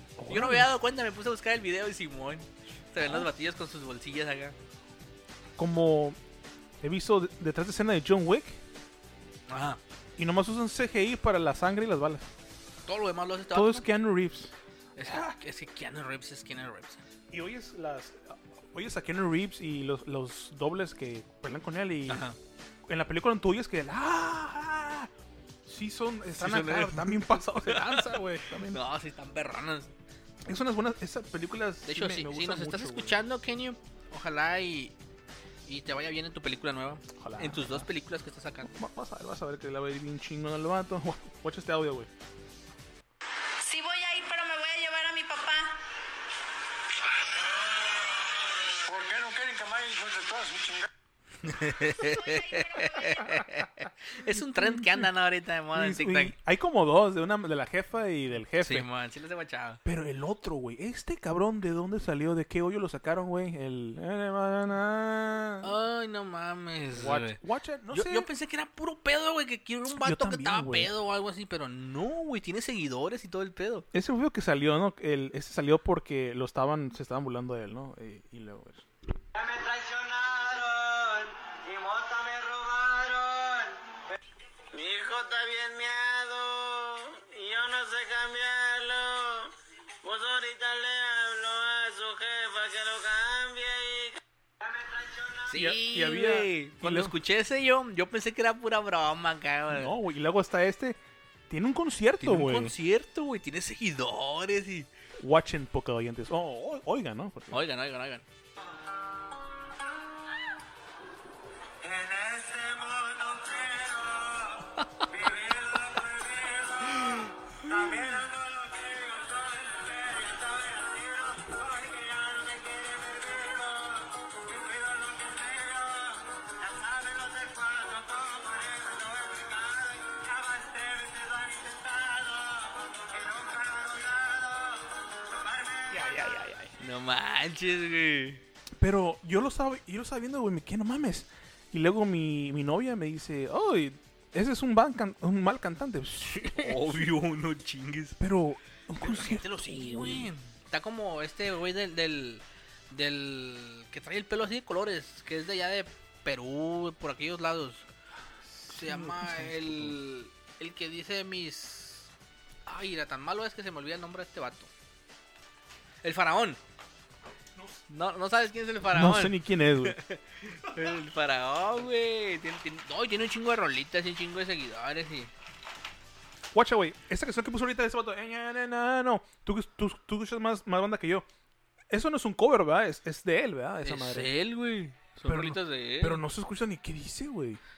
Yo no me había dado cuenta, me puse a buscar el video y Simón. Se Ah. ven los batillos con sus bolsillas acá. Como he visto de- detrás de escena de John Wick Ajá. y nomás usan CGI para la sangre y las balas. Todo lo demás lo hace este Todo vato, es Keanu Reeves. ¿no? es, Ah. que, es que Keanu Reeves es Keanu Reeves. Y oyes las. Oyes a Keanu Reeves y los, los dobles que pelean con él. Y Ajá. en la película tú oyes que. el, ¡Ah! ah", Sí, son. Están son acá, ellos. están bien pasados de danza, güey. también. No, sí están perronas. Es unas buenas. Esas películas. De hecho, sí me- si, me si gustan nos estás mucho, güey. escuchando, Kenny, ojalá y, y te vaya bien en tu película nueva. Ojalá, en tus dos ojalá. películas que estás sacando. Va- Vas a ver, vas a ver que le va a ir bien chingón al vato. Watch este audio, güey. Sí voy a ir, pero me voy a llevar a mi papá. ¿Por qué no quieren que Mike suelte toda su chingada? Es un trend que andan ahorita de moda en Y- y TikTok. hay como dos, de, una, de la jefa y del jefe. Sí, man, sí les he guachado. Pero el otro, güey. Este cabrón, ¿de dónde salió? ¿De qué hoyo lo sacaron, güey? El. Ay, no mames. Watch, Ah, güey. watch it. No yo, sé. yo pensé que era puro pedo, güey, que quiero un vato también, que estaba güey. pedo o algo así, pero no, güey, tiene seguidores y todo el pedo. Ese video que salió, ¿no? El, ese salió porque lo estaban, se estaban burlando de él, ¿no? Y, y luego... Ya me traicionaron y mota me robaron. Mi hijo está bien miado y yo no sé cambiarlo. Pues ahorita le hablo a su jefa que lo cambie y... Ya me traicionaron. Sí, Y a- y había- güey. y Cuando luego- escuché ese yo, yo pensé que era pura broma, cabrón. No, güey. Y luego está este. Tiene un concierto, tiene un güey. concierto, güey, tiene seguidores y... Watching poca oyentes. Oh, o- oigan, ¿no? Porque- Oigan, oigan, oigan. En este mundo quiero vivir lo prohibido. También ando lo que yo estoy entero, estoy al tiro, porque ya no se quiere perdido. Yo pido lo que tengo, ya saben los del cuarto, todo por eso no he pecado. Ya más de veces lo han intentado, y nunca lo han logrado. Tomarme No manches, güey. Pero yo lo estaba, yo lo estaba viendo, güey. me quedé, no mames? Y luego mi, mi novia me dice, ¡Ay! Ese es un, ban- can- un mal cantante. Sí, Obvio, no chingues. Pero un La gente concierto. lo sigue, güey. Está como este güey del, del, Del que trae el pelo así de colores, que es de allá de Perú, por aquellos lados. Se llama pues, el. El que dice mis. Ay, era tan malo es que se me olvida el nombre de este vato. El faraón. No, no sabes quién es el faraón. No sé ni quién es, güey. El faraón, güey. Tiene, tiene- no, y tiene un chingo de rolitas y un chingo de seguidores. Y... Guacha, güey. Esta canción que puso ahorita de ese vato. eh, na, na, na, no. Tú, tú, tú escuchas más, más banda que yo. Eso no es un cover, ¿verdad? Es, es de él, ¿verdad? Esa es madre. él, güey. Son Pero no- rolitas de él. Pero no se escucha ni qué dice, güey.